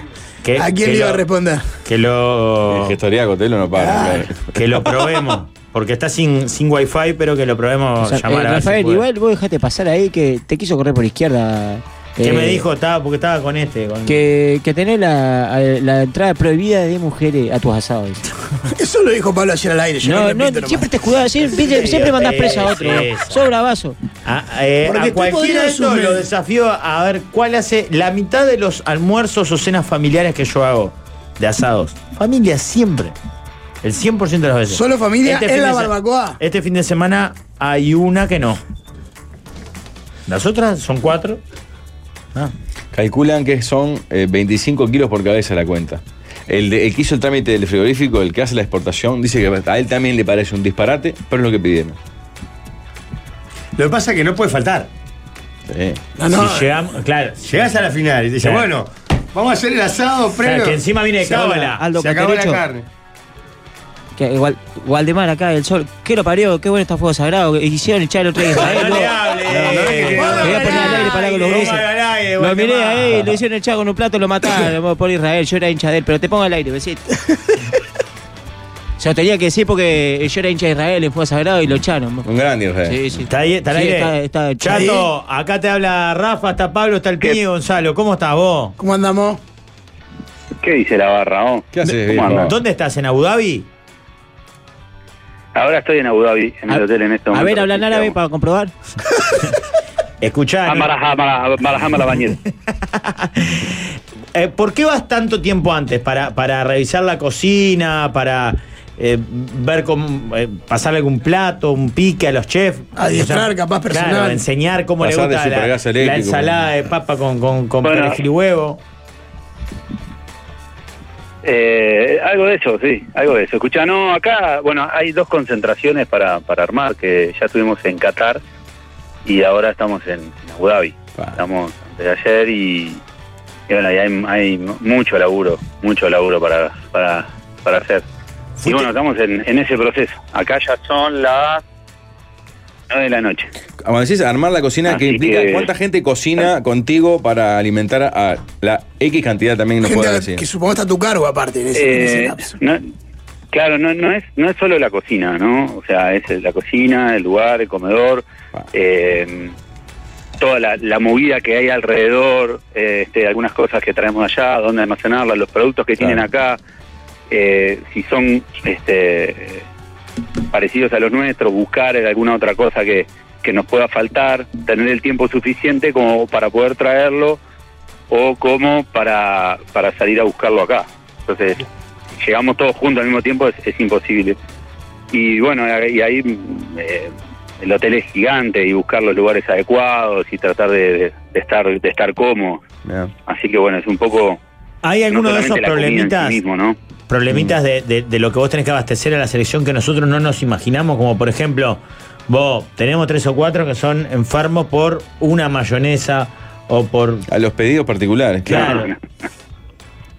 que- ¿A que quién le iba lo- a responder? Que lo. El Eh, gestoría Cotelo no paga. claro. Que lo probemos. Porque está sin, sin wifi, pero que lo O probemos sea, llamar eh, a ver si Rafael, puede. igual vos dejate pasar ahí que te quiso correr por izquierda. Que eh, me dijo, estaba, porque estaba con este. con- Que, que tenés la, eh, la entrada prohibida de mujeres a tus asados. dice. Eso lo dijo Pablo ayer al aire. Yo No, no, no, le miento siempre nomás. te escudás, siempre, Sí, siempre mandás sí, presa a otro. sí, sí. Sos bravazo. A, eh, Porque a tú cualquiera podías de estos asumir. lo desafío a ver cuál hace la mitad de los almuerzos o cenas familiares que yo hago de asados. Familia siempre. El 100% de las veces. Solo familia en fin la de se- barbacoa. Este fin de semana hay una que no. Las otras son cuatro. Ah. Calculan que son eh, 25 kilos por cabeza la cuenta. El, de- el que hizo el trámite del frigorífico, el que hace la exportación, dice que a él también le parece un disparate, pero es lo que pidieron. Lo que pasa es que no puede faltar. Sí. Ah, No, no, Si llegamos, claro. Llegás a la final y te dicen, Claro. bueno, vamos a hacer el asado, pero. que encima viene de se acabó cábala. la- Aldo Se acabó la Caterucho. carne. Que igual, Waldemar acá, el sol. ¿Qué lo parió? Qué bueno está Fuego Sagrado. que Hicieron echar el otro día. Israel, No le ¿no? hable. Me voy a Eh, poner al aire para con los Ponga besos. al aire, Lo Waldemar. miré ahí, lo hicieron echar con un plato, lo mataron por Israel. Yo era hincha de él, pero te pongo al aire, besito. Se lo tenía que decir porque yo era hincha de Israel en Fuego Sagrado y lo echaron. mo. Un gran Israel. Sí, sí. Eh, ¿Está ahí? ¿Está al Sí, aire? está- está- Chato, acá te habla Rafa, está Pablo, está el Pini Gonzalo. ¿Cómo estás vos? ¿Cómo andamos? ¿Qué dice la barra, no? ¿Qué haces, ¿Cómo viejo? andas? ¿Dónde estás? ¿En Abu Dhabi? Ahora estoy en Abu Dhabi, en el hotel en este A momento. ver, habla en árabe para comprobar. Escuchá, Amara, amara, amara, amara, bañera. eh, ¿por qué vas tanto tiempo antes? ¿Para, para revisar la cocina? ¿Para eh, ver cómo eh, pasarle algún plato, un pique a los chefs? Adiestrar, claro, capaz, personal. enseñar cómo Pasar de le gusta la, supergas la eléctrico. ensalada de papa con, con, con Bueno. perejil y huevo. Eh, algo de eso, sí, algo de eso. Escucha, no, acá, bueno, hay dos concentraciones para, para armar, que ya estuvimos en Qatar y ahora estamos en, en Abu Dhabi. Pa. Estamos de ayer y, y bueno, y hay, hay mucho laburo, mucho laburo para, para, para hacer. Y bueno, estamos en, en ese proceso. Acá ya son las 9 de la noche. Cuando decís armar la cocina, ¿qué Así implica? que- ¿Cuánta gente cocina contigo para alimentar a la X cantidad también nos Gente puedo a- decir? que supongo está a tu cargo aparte en ese, en ese Eh, lapso. no- claro, no, no, es, no es solo la cocina, ¿no? O sea, es eh, la cocina, el lugar, el comedor, eh, toda la, la movida que hay alrededor, eh, este, algunas cosas que traemos allá, dónde almacenarlas, los productos que tienen acá, eh, si son este, parecidos a los nuestros, buscar en alguna otra cosa que, que nos pueda faltar, tener el tiempo suficiente como para poder traerlo o como para, para salir a buscarlo acá. Entonces, llegamos todos juntos al mismo tiempo es, es imposible. Y bueno, y ahí mm, eh, el hotel es gigante y buscar los lugares adecuados y tratar de, de- de estar de estar cómodo. Así que bueno, es un poco... ¿Hay no alguno de esos solamente la comida en sí problemitas? mismo, ¿no? problemitas de, de- de lo que vos tenés que abastecer a la selección que nosotros no nos imaginamos, como por ejemplo, vos tenemos tres o cuatro que son enfermos por una mayonesa o por. A los pedidos particulares, claro.